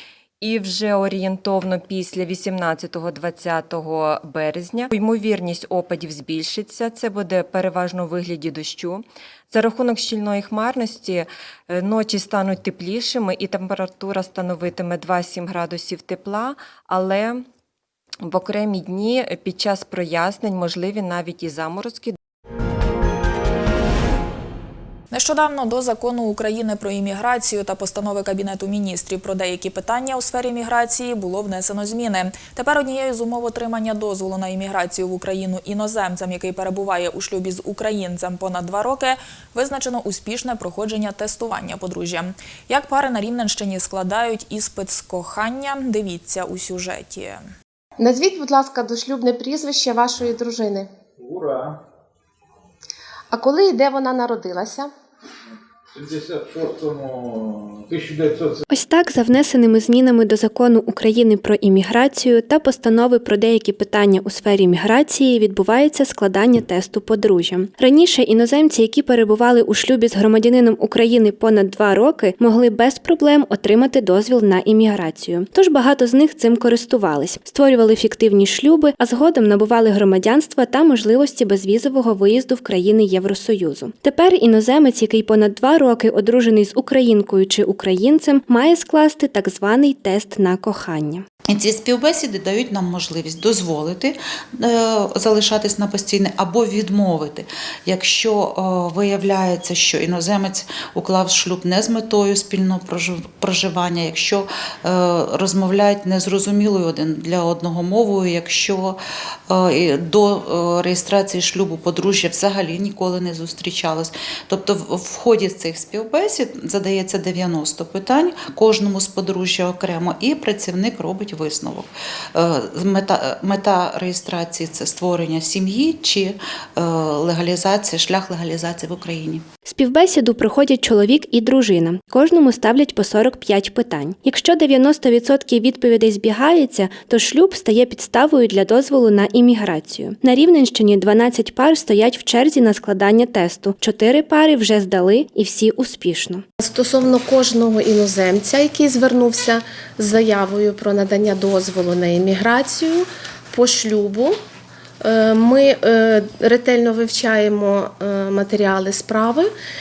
І вже орієнтовно після 18-20 березня ймовірність опадів збільшиться. Це буде переважно у вигляді дощу. За рахунок щільної хмарності е, ночі стануть теплішими і температура становитиме 2-7 градусів тепла, але в окремі дні під час прояснень можливі навіть і заморозки Нещодавно до закону України про імміграцію та постанови Кабінету міністрів про деякі питання у сфері міграції було внесено зміни. Тепер однією з умов отримання дозволу на імміграцію в Україну іноземцям, який перебуває у шлюбі з українцем понад два роки, визначено успішне проходження тестування подружжя. Як пари на Рівненщині складають іспит з кохання, дивіться у сюжеті. Назвіть, будь ласка, дошлюбне прізвище вашої дружини. Ура! А коли і де вона народилася? В 56-му 1900 Ось так, за внесеними змінами до закону України про імміграцію та постанови про деякі питання у сфері міграції відбувається складання тесту подружжя. Раніше іноземці, які перебували у шлюбі з громадянином України понад два роки, могли без проблем отримати дозвіл на імміграцію. Тож багато з них цим користувались, створювали фіктивні шлюби, а згодом набували громадянства та можливості безвізового виїзду в країни Євросоюзу. Тепер іноземець, який понад два роки одружений з українкою чи українцем, має скласти так званий тест на кохання. І ці співбесіди дають нам можливість дозволити е, залишатись на постійне або відмовити, якщо е, виявляється, що іноземець уклав шлюб не з метою спільного проживання, якщо е, розмовляють незрозумілою один для одного мовою, якщо до реєстрації шлюбу подружжя взагалі ніколи не зустрічалось. Тобто, в ході цих співбесід задається 90 питань кожному з подружжя окремо, і працівник робить висновок. Е, Мета, мета реєстрації це створення сім'ї чи е, легалізація, шлях легалізації в Україні. Співбесіду проходять чоловік і дружина. Кожному ставлять по 45 питань. Якщо 90% відповідей збігається, то шлюб стає підставою для дозволу на імміграцію. На Рівненщині 12 пар стоять в черзі на складання тесту. Чотири пари вже здали і всі успішно. Стосовно кожного іноземця, який звернувся з заявою про надання дозволу на імміграцію по шлюбу, е, ми е, ретельно вивчаємо е, матеріали справи